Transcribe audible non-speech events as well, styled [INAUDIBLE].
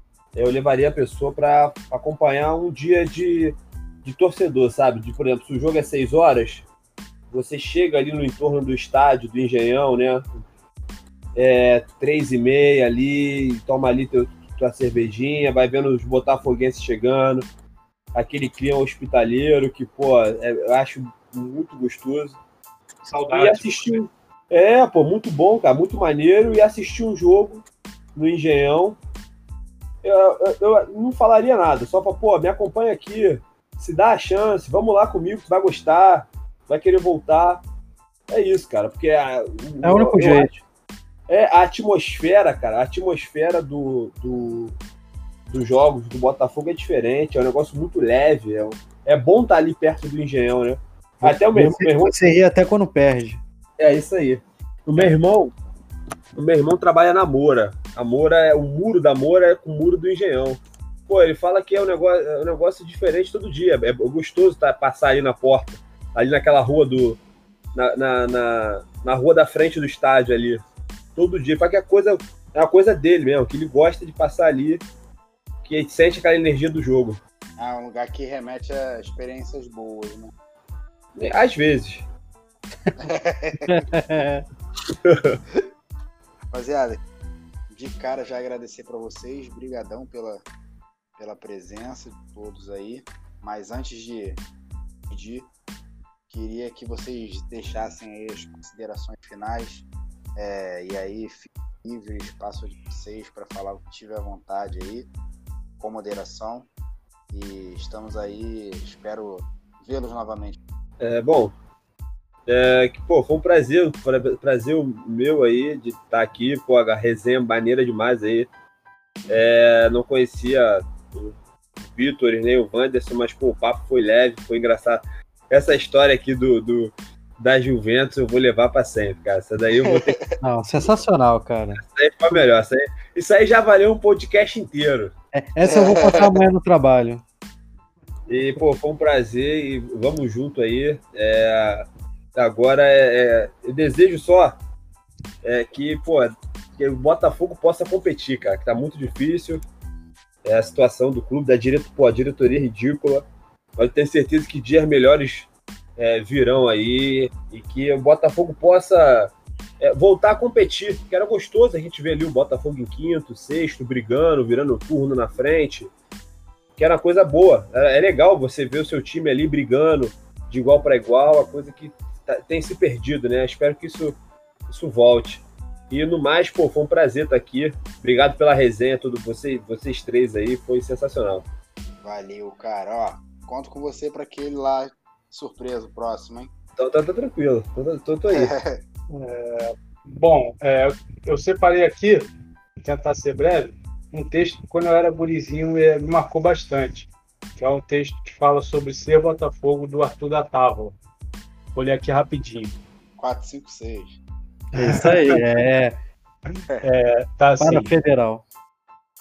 Eu levaria a pessoa para acompanhar um dia de, de torcedor, sabe? De, por exemplo, se o jogo é 6 horas, você chega ali no entorno do estádio, do Engenhão, né? É, três e meia ali, toma ali teu, tua cervejinha, vai vendo os botafoguenses chegando, aquele clima hospitaleiro que, pô, é- eu acho muito gostoso. E Saudade. assistir. É, pô, muito bom, cara, muito maneiro. E assistir um jogo no Engenhão. Eu, eu- eu não falaria nada, só pra, pô, me acompanha aqui, se dá a chance, vamos lá comigo, tu vai gostar, vai querer voltar. É isso, cara, porque a, É o único jeito. É a atmosfera, cara, a atmosfera do, do, dos jogos do Botafogo é diferente, é um negócio muito leve. É, é bom estar ali perto do Engenhão, né? Até o meu, Você, meu irmão você ri até quando perde. É isso aí. O meu irmão, o meu irmão trabalha na Moura. A Moura é o muro da Moura é com o muro do Engenhão. Pô, ele fala que é um negócio, é um negócio diferente todo dia. É gostoso tá, passar ali na porta, ali naquela rua do na, na, na, na rua da frente do estádio ali, todo dia. Fala que a coisa é uma coisa dele mesmo, que ele gosta de passar ali, que ele sente aquela energia do jogo. Ah, um lugar que remete a experiências boas, né? Às vezes. [LAUGHS] Rapaziada, de cara já agradecer pra vocês, brigadão pela, pela presença de todos aí. Mas antes de pedir, queria que vocês deixassem aí as considerações finais. é, e aí, fique livre, espaço de vocês para falar o que tiver à vontade aí, com moderação. E estamos aí, espero vê-los novamente. É, bom, é, que, pô, foi um prazer, pra- prazer meu aí de estar aqui, pô, a resenha maneira demais aí. É, não conhecia o Vitor nem o Wanderson, mas pô, o papo foi leve, foi engraçado. Essa história aqui do, do da Juventus eu vou levar para sempre, cara. Essa daí eu vou ter que [LAUGHS] Não, sensacional, cara. sair pra melhor. Isso aí, isso aí já valeu um podcast inteiro. É, Essa eu vou contar amanhã no trabalho. E, pô, foi um prazer e vamos junto aí. É, agora, é, é, eu desejo só é, que, pô, que o Botafogo possa competir, cara, que tá muito difícil. É a situação do clube, da direto, pô, diretoria é ridícula. Mas eu tenho certeza que dias melhores é, virão aí e que o Botafogo possa é, voltar a competir, que era gostoso a gente ver ali o Botafogo em quinto, sexto, brigando, virando turno na frente, que era coisa boa. É, é legal você ver o seu time ali brigando de igual para igual, a coisa que tá, tem se perdido, né? Espero que isso, isso volte. E no mais, pô, foi um prazer estar aqui. Obrigado pela resenha, tudo vocês, vocês três aí, foi sensacional. Valeu, cara. Ó, conto com você para aquele lá surpresa próximo, hein? Então tá, tá tranquilo, tô, tô, tô aí. [LAUGHS] É, bom, é, eu separei aqui, tentar ser breve, um texto que quando eu era gurizinho é, me marcou bastante, que é um texto que fala sobre ser Botafogo do Arthur da Távola. Vou ler aqui rapidinho. 456. É isso aí, é. [LAUGHS] é tá assim. Para federal.